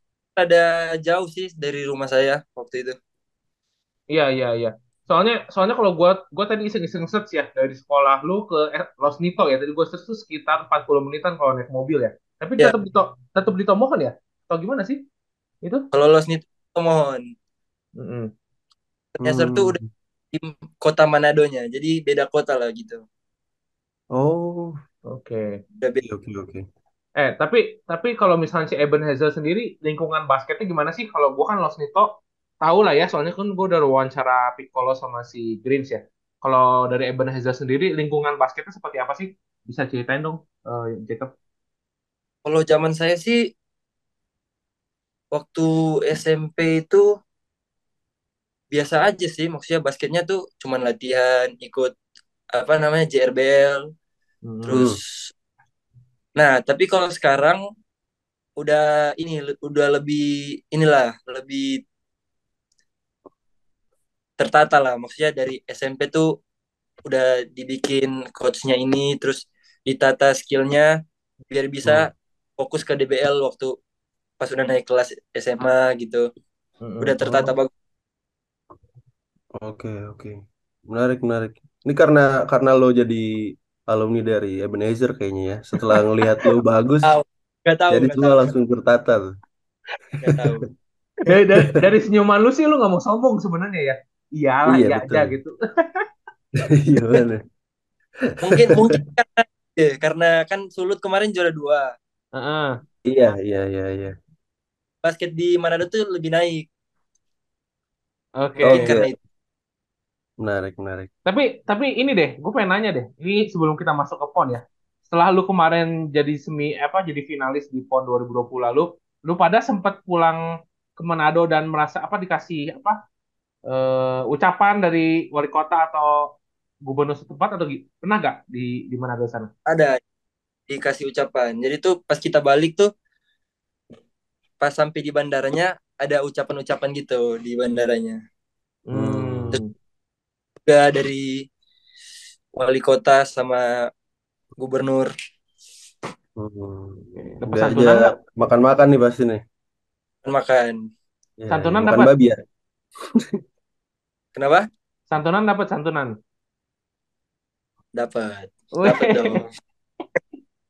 ada jauh sih dari rumah saya waktu itu. Iya, iya, iya. Soalnya, soalnya kalau gua, gua tadi iseng-iseng search ya dari sekolah lu ke eh, Los Nito ya. Tadi gua search tuh sekitar 40 menitan kalau naik mobil ya. Tapi Ya, tetap di tetap di Tomohon ya? Atau gimana sih? Itu? kalau Los Nito mohon. Mm-mm. Ebenezer tuh udah Hmm. di kota Manadonya. Jadi beda kota lah gitu. Oh, Oke. Udah oke, beda. oke, oke. Eh, tapi tapi kalau misalnya si Ebenezer sendiri lingkungan basketnya gimana sih? Kalau gua kan Los Nito tahu lah ya, soalnya kan gua udah wawancara Piccolo sama si Greens ya. Kalau dari Ebenezer sendiri lingkungan basketnya seperti apa sih? Bisa ceritain dong, eh, Jacob. Kalau zaman saya sih waktu SMP itu biasa aja sih. Maksudnya basketnya tuh cuman latihan, ikut apa namanya JRBL. Mm-mm. Terus, Hmm. nah tapi kalau sekarang udah ini udah lebih inilah lebih tertata lah. Maksudnya dari SMP tuh udah dibikin coachnya ini, terus ditata skillnya biar bisa Hmm. fokus ke DBL waktu pas udah naik kelas SMA gitu. Udah Mm-mm. tertata Oh, bagus. Oke, oke. Menarik, menarik. Ini karena karena lo jadi alumni dari Ebenezer kayaknya ya. Setelah ngelihat lo bagus, Tahu, nggak tahu, jadi nggak semua tahu, langsung tertata tuh. tahu. Dari, dari, dari senyuman lu sih lu nggak mau sombong sebenarnya ya. iyalah Iya iya aja betul. gitu. Iya bener. Mungkin mungkin karena ya, karena kan Sulut kemarin juara dua. Heeh. Iya iya iya iya. Basket di Manado tuh lebih naik. Oke. Mungkin Oke karena itu. Menarik menarik. Tapi tapi ini deh, gue pengen nanya deh. Ini sebelum kita masuk ke PON ya. Setelah lu kemarin jadi semi apa jadi finalis di PON 2020 lalu, lu pada sempat pulang ke Manado dan merasa apa dikasih apa eh, ucapan dari wali kota atau gubernur setempat atau pernah gak di di Manado sana? Ada dikasih ucapan. Jadi tuh pas kita balik tuh pas sampai di bandaranya ada ucapan-ucapan gitu di bandaranya. Hmm. Juga dari wali kota sama gubernur Hmm. Udah santunan aja makan-makan nih pasti nih. makan. Ya, Santunan makan dapat? babi ya. Kenapa? Santunan dapat santunan. Dapat. Dapat dong.